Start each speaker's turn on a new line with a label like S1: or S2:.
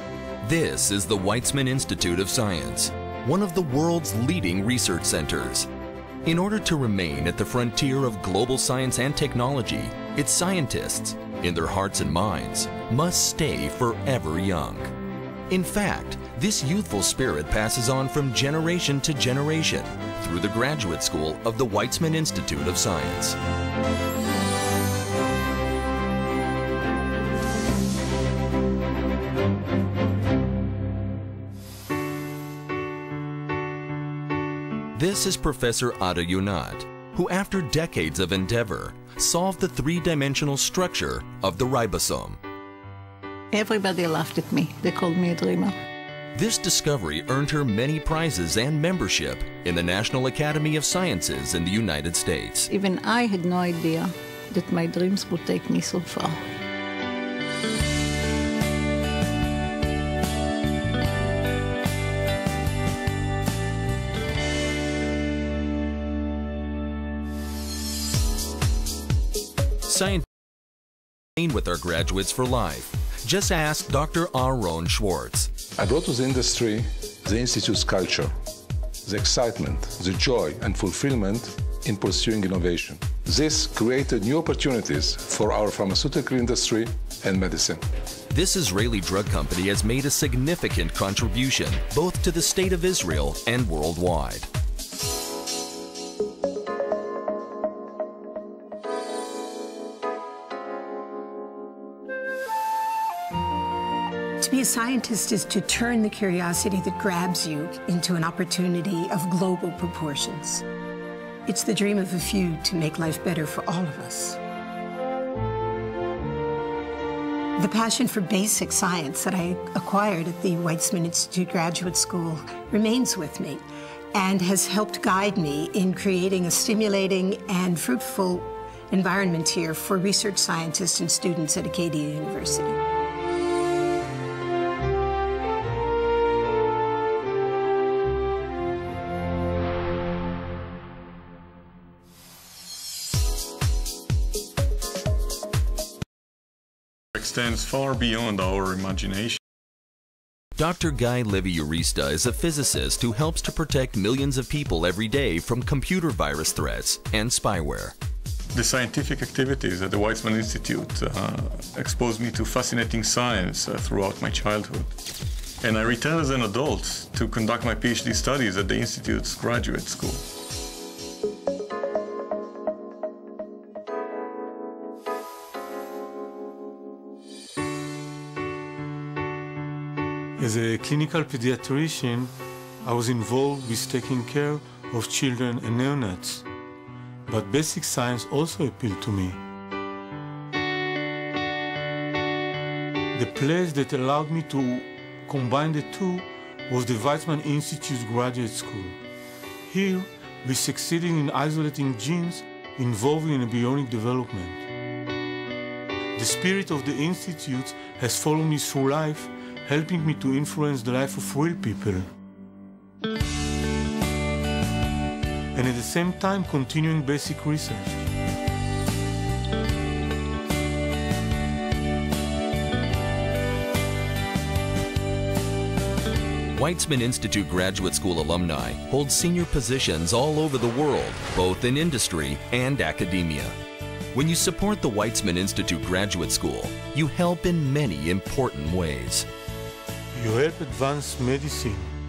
S1: This is the Weizmann Institute of Science, one of the world's leading research centers. In order to remain at the frontier of global science and technology, its scientists, in their hearts and minds, must stay forever young. In fact, this youthful spirit passes on from generation to generation through the graduate school of the Weizmann Institute of Science. This is Professor Ada Yonath, who after decades of endeavor solved the three-dimensional structure of the ribosome.
S2: Everybody laughed at me. They called me a dreamer.
S1: This discovery earned her many prizes and membership in the National Academy of Sciences in the United States.
S2: Even I had no idea that my dreams would take me so far.
S1: Scientists with our graduates for life. Just ask Dr. Aaron Schwartz.
S3: I brought to the industry the Institute's culture, the excitement, the joy and fulfillment in pursuing innovation. This created new opportunities for our pharmaceutical industry and medicine.
S1: This Israeli drug company has made a significant contribution both to the state of Israel and worldwide.
S4: To be a scientist is to turn the curiosity that grabs you into an opportunity of global proportions. It's the dream of a few to make life better for all of us. The passion for basic science that I acquired at the Weizmann Institute Graduate School remains with me and has helped guide me in creating a stimulating and fruitful environment here for research scientists and students at Acadia University.
S5: Extends far beyond our imagination.
S1: Dr. Guy Levi-Urista is a physicist who helps to protect millions of people every day from computer virus threats and spyware.
S5: The scientific activities at the Weizmann Institute uh, exposed me to fascinating science uh, throughout my childhood. And I returned as an adult to conduct my PhD studies at the Institute's graduate school.
S6: As a clinical pediatrician, I was involved with taking care of children and neonates. But basic science also appealed to me. The place that allowed me to combine the two was the Weizmann Institute's graduate school. Here, we succeeded in isolating genes involved in embryonic development. The spirit of the Institute has followed me through life helping me to influence the life of real people. And at the same time, continuing basic research.
S1: Weizmann Institute graduate school alumni hold senior positions all over the world, both in industry and academia. When you support the Weizmann Institute Graduate School, you help in many important ways.
S6: You help advance medicine.